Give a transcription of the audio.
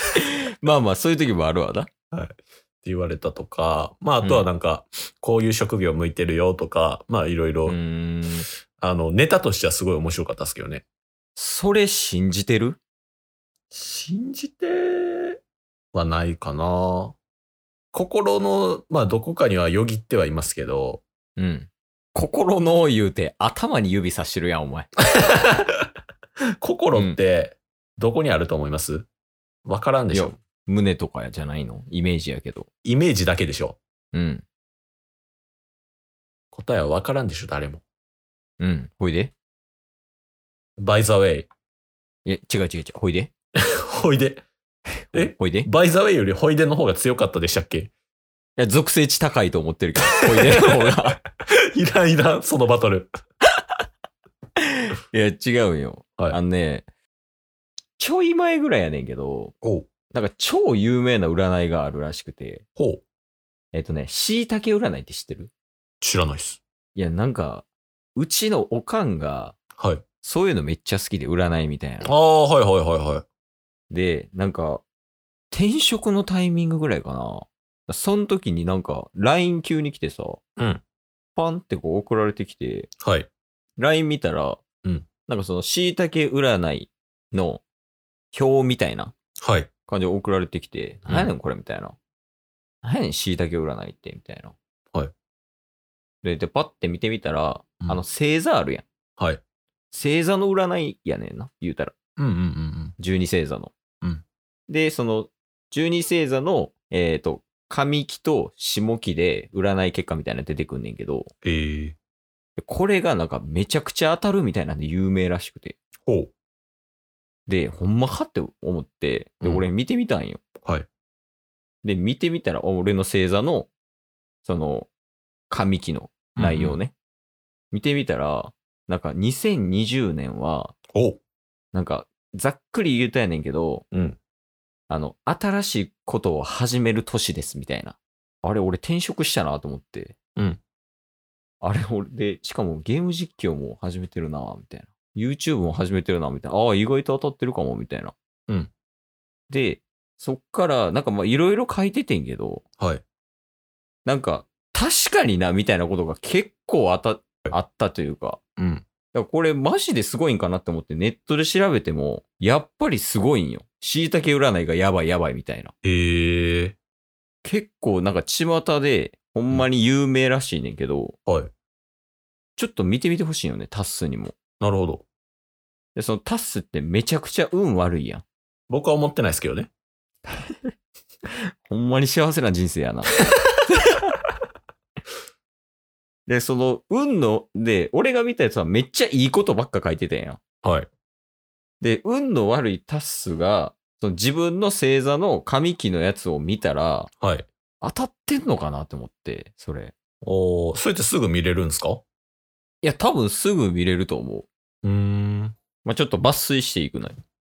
まあまあ、そういう時もあるわな。って言われたとか、まあ、あとはなんか、こういう職業向いてるよとか、まあ、いろいろ、うーん。あの、ネタとしてはすごい面白かったですけどね。それ信じてる信じてはないかな。心の、まあ、どこかにはよぎってはいますけど、うん。心の言うて頭に指さしてるやん、お前。心って、どこにあると思いますわからんでしいょや胸とかじゃないのイメージやけど。イメージだけでしょうん。答えはわからんでしょ誰も。うん。ほいで。 by the way. いや、違う違う違う。ほいで。ほいで。えほいで。い by the way よりほいでの方が強かったでしたっけや、属性値高いと思ってるけど。ほ いでの方 が。いらんいらん、そのバトル。いや、違うよ。はいあのね、ちょい前ぐらいやねんけど、おうなんか超有名な占いがあるらしくて、ほう。えっとね、椎茸占いって知ってる知らないっす。いや、なんか、うちのおかんが、はい。そういうのめっちゃ好きで、占いみたいなあ。あ、はいはいはいはい。で、なんか、転職のタイミングぐらいかな。その時になんか、LINE 急に来てさ、うんパンってこう送られてきて、はい。 LINE 見たら、うんなんかその、椎茸占いの表みたいなはい。感じで送られてきて、うん何やねんこれみたいな。何やねん椎茸占いってみたいな。はい。で、でパッて見てみたら、うんあの、星座あるやん。はい。星座の占いやねんな、言うたら。うんうんうん12星座の。うんで、その12星座の、えっ、と、上期と下期で占い結果みたいなの出てくんねんけど、えー、これがなんかめちゃくちゃ当たるみたいなんで有名らしくて。ほう。で、ほんまかって思って、で、うん俺見てみたんよ。はい。で、見てみたら、俺の星座の、その、上期の内容ね。見てみたら、なんか2020年は、うんうん。なんか、ざっくり言うとやねんけど、ほう。うん。あの、新しいことを始める年ですみたいな。あれ、俺転職したなと思って。うん。あれ、俺で、しかもゲーム実況も始めてるなみたいな。YouTube も始めてるなみたいな。ああ、意外と当たってるかも、みたいな。うん。で、そっから、なんかまあ、いろいろ書いててんけど、はい。なんか、確かにな、みたいなことが結構当たっあったというか、うん。だからこれマジですごいんかなって思ってネットで調べても、やっぱりすごいんよ。椎茸占いがやばいやばいみたいな。へえ。結構なんか巷で、ほんまに有名らしいねんけど、はい。ちょっと見てみてほしいよね、タッスにも。なるほど。で、そのタッスってめちゃくちゃ運悪いやん。僕は思ってないですけどね。ほんまに幸せな人生や な。で、その運の、で、俺が見たやつはめっちゃいいことばっか書いてたやん。はい。で、運の悪いタッスが、その自分の星座の神木のやつを見たら、はい。当たってんのかなって思って、それ。おーそれってすぐ見れるんですかいや、多分すぐ見れると思う。うーん。まあ、ちょっと抜粋していくのよ。